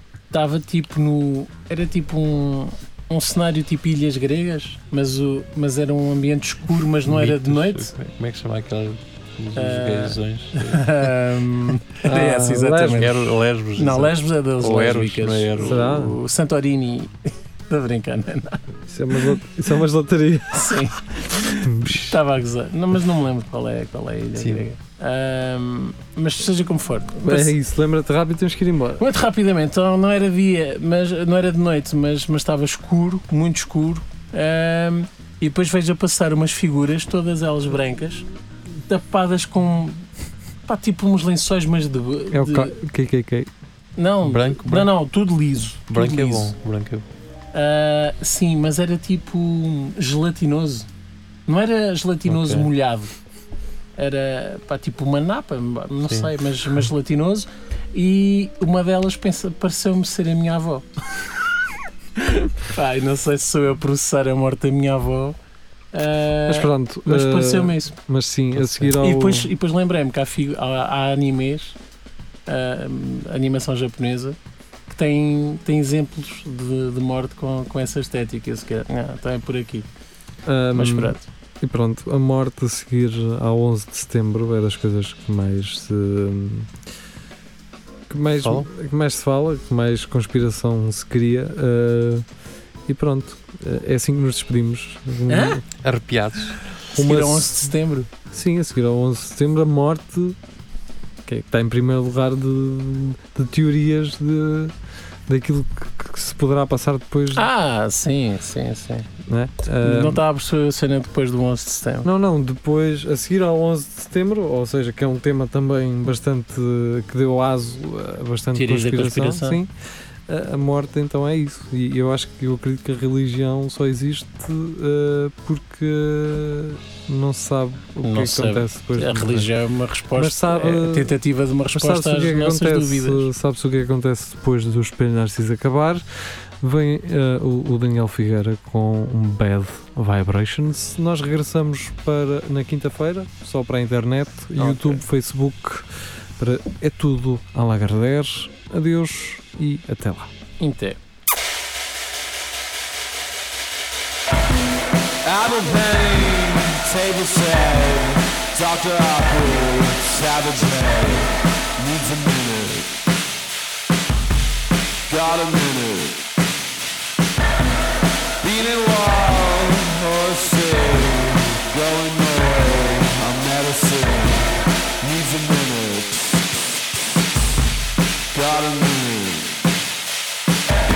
Estava tipo no. Era tipo um, um cenário tipo Ilhas Gregas, mas, o, mas era um ambiente escuro, mas não era de Mitos, noite. Como é- como é que chama aquela... Os Eh, gaysões. Ahm, Ah, era essa, É, exatamente. Era Lesbos. Não, Lesbos é das Ou Eros, lésbicas. não é Eros. Será? O Santorini. Estou a brincar, não é? Isso é uma, lot- isso é uma lotaria. Sim. Estava a gozar. Não, mas não me lembro qual é, qual é a ilha Sim. grega. Ahm, mas seja como for. É isso, lembra-te rápido, temos que ir é- embora. Muito rapidamente, então não era dia, mas não era de noite, mas, mas estava escuro, muito escuro. Ahm, e depois vejo a passar umas figuras, todas elas brancas, tapadas com pá, tipo uns lençóis, mas de. É o de- ca- KKK. Não, Branco, não, branco. não, tudo liso. tudo Branco é liso. bom. Branco é bom. Ah, sim, mas era tipo gelatinoso. Não era gelatinoso Ok. molhado. Era pá, tipo uma napa, não Sim. sei, mas, mas gelatinoso. E uma delas pensa- pareceu-me ser a minha avó. Pai, não sei se sou eu a processar a morte da minha avó. ah, Mas pronto. mas ah, pareceu-me isso. mas sim, a seguir ao. E depois, e depois lembrei-me que há, figu- há- há animes, ah, animação japonesa, que tem, tem exemplos de, de morte com, com essa estética. Eu sequer, ah, então é por aqui. ah, Mas pronto. E pronto, a morte a seguir ao 11 de setembro é das coisas que mais se. que mais, Fala? que mais se fala, que mais conspiração se cria. eh, e pronto, eh, é assim que nos despedimos. Hum, Hã? Arrepiados. Uma Seguir a 11 se- de setembro. Sim, a seguir ao 11 de setembro, a morte, que, é que está em primeiro lugar de, de teorias de, daquilo que, que se poderá passar depois. Ah, sim, sim, sim. não é? Ah, Não estava a perceber a cena depois do 11 de setembro. Não, não, depois, a seguir ao 11 de setembro, ou seja, que é um tema também bastante. que deu aso a bastante Teorias da conspiração. conspiração. Sim, a, a morte então é isso. E eu acho que eu acredito que a religião só existe eh, porque não se sabe o que, Não é que se sabe. acontece depois. A de morrer. religião é uma resposta, Mas sabe- é a tentativa de uma Mas sabe-se resposta o que é às que nossas dúvidas. acontece? Sabe-se o que é que acontece depois do espelho Narciso acabar? Vem eh, o, o Daniel Figueira com um Bad Vibrations. Nós regressamos para na quinta-feira, só para a internet, YouTube, Facebook, para é tudo a Lagardère. Adeus e até lá. Inter. Albert Penny, table said, Dr. Apple, Savage Man, needs a minute. Got a minute. Being in wall or sick, going nowhere, I'm medicine, needs a minute. Got a minute.